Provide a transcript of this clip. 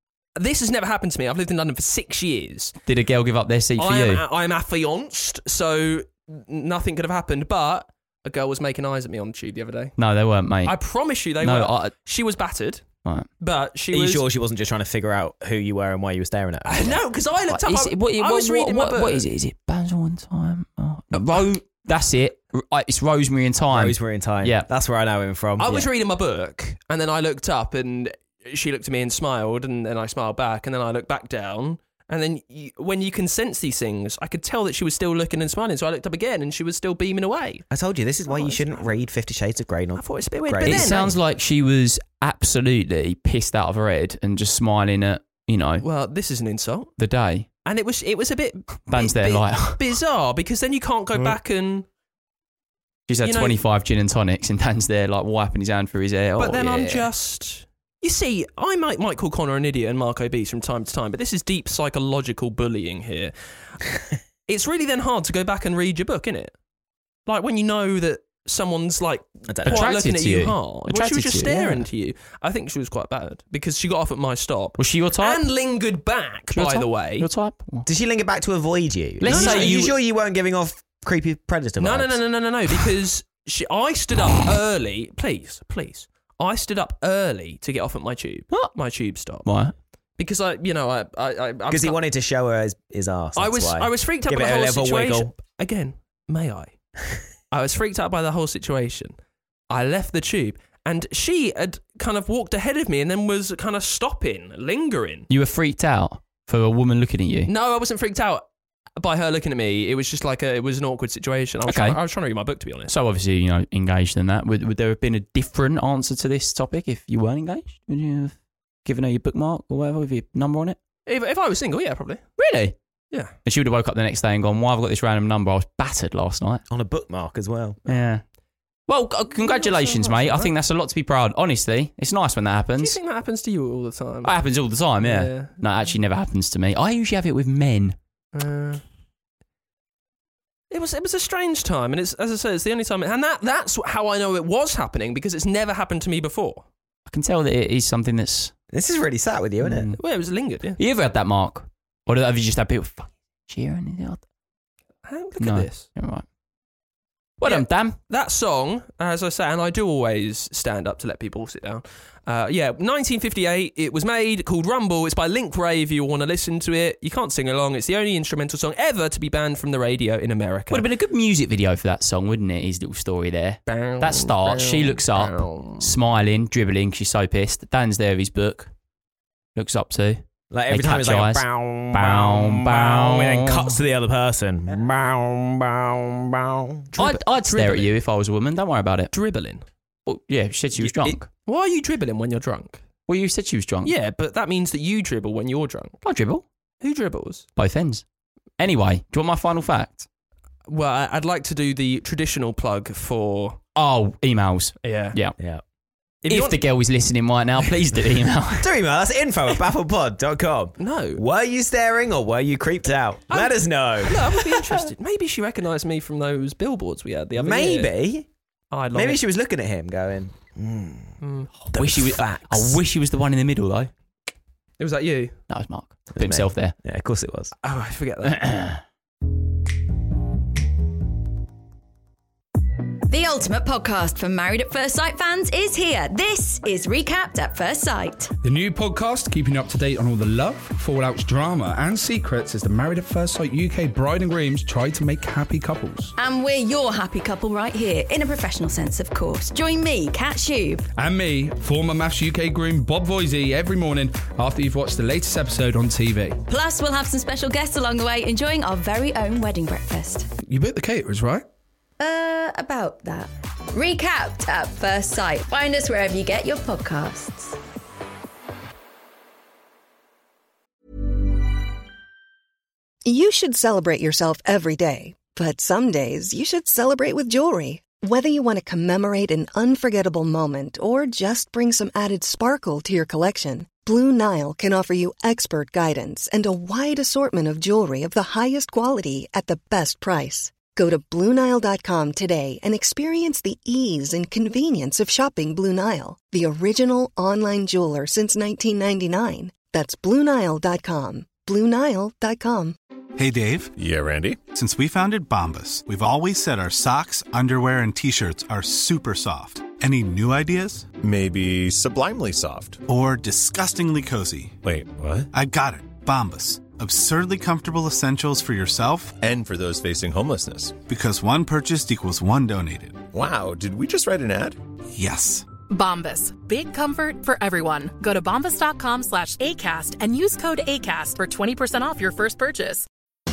this has never happened to me. I've lived in London for six years. Did a girl give up their seat for I you? am, a- I'm affianced, so n- nothing could have happened. But a girl was making eyes at me on the tube the other day. no, they weren't, mate. I promise you, they no, were. I, she was battered, right. but she Are you was. sure she wasn't just trying to figure out who you were and why you were staring at her? No, because I looked up. Is I, it- what- I what- was reading what, my book. what is it? Is it Basil and Time? Oh, Ro- that's it. R- I- It's Rosemary and Time. Rosemary and Time. Yeah. That's where I know him from. I was reading my book, and then I looked up, and she looked at me and smiled, and then I smiled back, and then I looked back down. And then you, when you can sense these things, I could tell that she was still looking and smiling. So I looked up again, and she was still beaming away. I told you, this is why Oh, you it's shouldn't read Fifty Shades of Grey. I Not thought it's a bit weird. Great. But It then, sounds like she was absolutely pissed out of her head and just smiling at you know well, this is an insult, the day. and it was it was a bit Dan's there bit like- bizarre because then you can't Mm. go back and. She's had You know- 25 gin and tonics, and Dan's there like wiping his hand through his hair. But Oh, then I'm yeah. just. You see, I might, might call Connor an idiot and Mark obese from time to time, but this is deep psychological bullying here. it's really then hard to go back and read your book, isn't it? Like when you know that someone's like I don't quite know. Attracted looking to at you, you. hard. Well, she Attracted was just to you, staring yeah. to you. I think she was quite bad because she got off at my stop Was she your type? and lingered back. Your by type? the way, Your type? Did she linger back to avoid you? Let's No, no, say no, Are you you- sure you weren't giving off creepy predator vibes? No, no, no, no, no, no, no. Because she, I stood up early. Please, please. I stood up early to get off at my tube. What? My tube stop. Why? Because I, you know, I, I, I I'm Because he cut- wanted to show her his, his ass. I that's was, why. I was freaked out Give by it the a whole little situation. wiggle. Again, may I? I was freaked out by the whole situation. I left the tube, and she had kind of walked ahead of me, and then was kind of stopping, lingering. You were freaked out for a woman looking at you. No, I wasn't freaked out by her looking at me. It was just like a, it was an awkward situation. I was, Okay. trying, I was trying to read my book, to be honest. So obviously, you know, engaged in that. Would, would there have been a different answer to this topic if you weren't engaged? Would you have given her your bookmark or whatever with your number on it? If, if I was single, yeah, probably. Really? Yeah. And she would have woke up the next day and gone, "Why have I got this random number? I was battered last night." on a bookmark as well. Yeah. Well, c- uh, congratulations, so much, mate. I man. think that's a lot to be proud. Honestly, it's nice when that Do you happens. think that happens to you all the time? It happens all the time, yeah. Yeah. No, it actually never happens to me. I usually have it with men. Uh, it was it was a strange time, and it's as I say, it's the only time, and that that's how I know it was happening because it's never happened to me before. I can tell that it is something that's. This is really sat with you, isn't it? Well, it was lingered. Yeah, You ever had that mark, or have you just had people fucking cheering? Hey, look No. at this. Yeah, right. Well Yeah. done, Dan. That song, as I say, and I do always stand up to let people sit down. Uh, yeah, 1958. It was made called Rumble. It's by Link Ray. If you want to listen to it, you can't sing along. It's the only instrumental song ever to be banned from the radio in America. Would have been a good music video for that song, wouldn't it? His little story there. Bow, That starts. She bow, looks up, bow. smiling, dribbling. She's so pissed. Dan's there with his book. Looks up to. Like They every time it's like catch a eyes. bow, Bow, bow, bow. bow, and then cuts to the other person. Bow, bow, bow. I'd, I'd stare at dribbling. you if I was a woman. Don't worry about it. dribbling. Well, yeah, she said she was It- drunk. why are you dribbling when you're drunk? well, you said she was drunk. Yeah, but that means that you dribble when you're drunk. I dribble. Who dribbles? Both ends. Anyway, do you want my final fact? Well, I- I'd like to do the traditional plug for Oh, emails. yeah. Yeah. Yeah. If, If, you want- the girl is listening right now, please do email. Do email us info at bafflepod.com. no, Were you staring or were you creeped out? Let us know. No, I would be interested. Maybe she recognised me from those billboards we had the other year. Maybe. I'd like Maybe it. she was looking at him going, Hmm. hmm, I wish he was. I wish he was the one in the middle though. It was that you. That was Mark. Put himself there. Yeah, of course it was. Oh, I forget that. The ultimate podcast for Married at First Sight fans is here. This is Recapped at First Sight. The new podcast, keeping you up to date on all the love, fallouts, drama, and secrets as the Married at First Sight UK bride and grooms try to make happy couples. And we're your happy couple right here, in a professional sense, of course. Join me, Kat Shube, And me, former MASH UK groom Bob Voisey, every morning after you've watched the latest episode on TV. Plus, we'll have some special guests along the way enjoying our very own wedding breakfast. You booked the caterers, right? Uh, about that. Recapped at First Sight. Find us wherever you get your podcasts. You should celebrate yourself every day, but some days you should celebrate with jewelry. Whether you want to commemorate an unforgettable moment or just bring some added sparkle to your collection, Blue Nile can offer you expert guidance and a wide assortment of jewelry of the highest quality at the best price. Go to BlueNile.com today and experience the ease and convenience of shopping Blue Nile, the original online jeweler since 1999. That's BlueNile.com. BlueNile.com. Hey, Dave, Yeah, Randy. since we founded Bombus, we've always said our socks, underwear, and t shirts are super soft. Any new ideas? Maybe sublimely soft. Or disgustingly cozy? Wait, what? I got it. Bombus. Absurdly comfortable essentials for yourself And for those facing homelessness. because one purchased equals one donated. Wow, did we just write an ad? Yes. Bombas. Big comfort for everyone. Go to bombas.com slash ACAST and use code ACAST for 20% off your first purchase.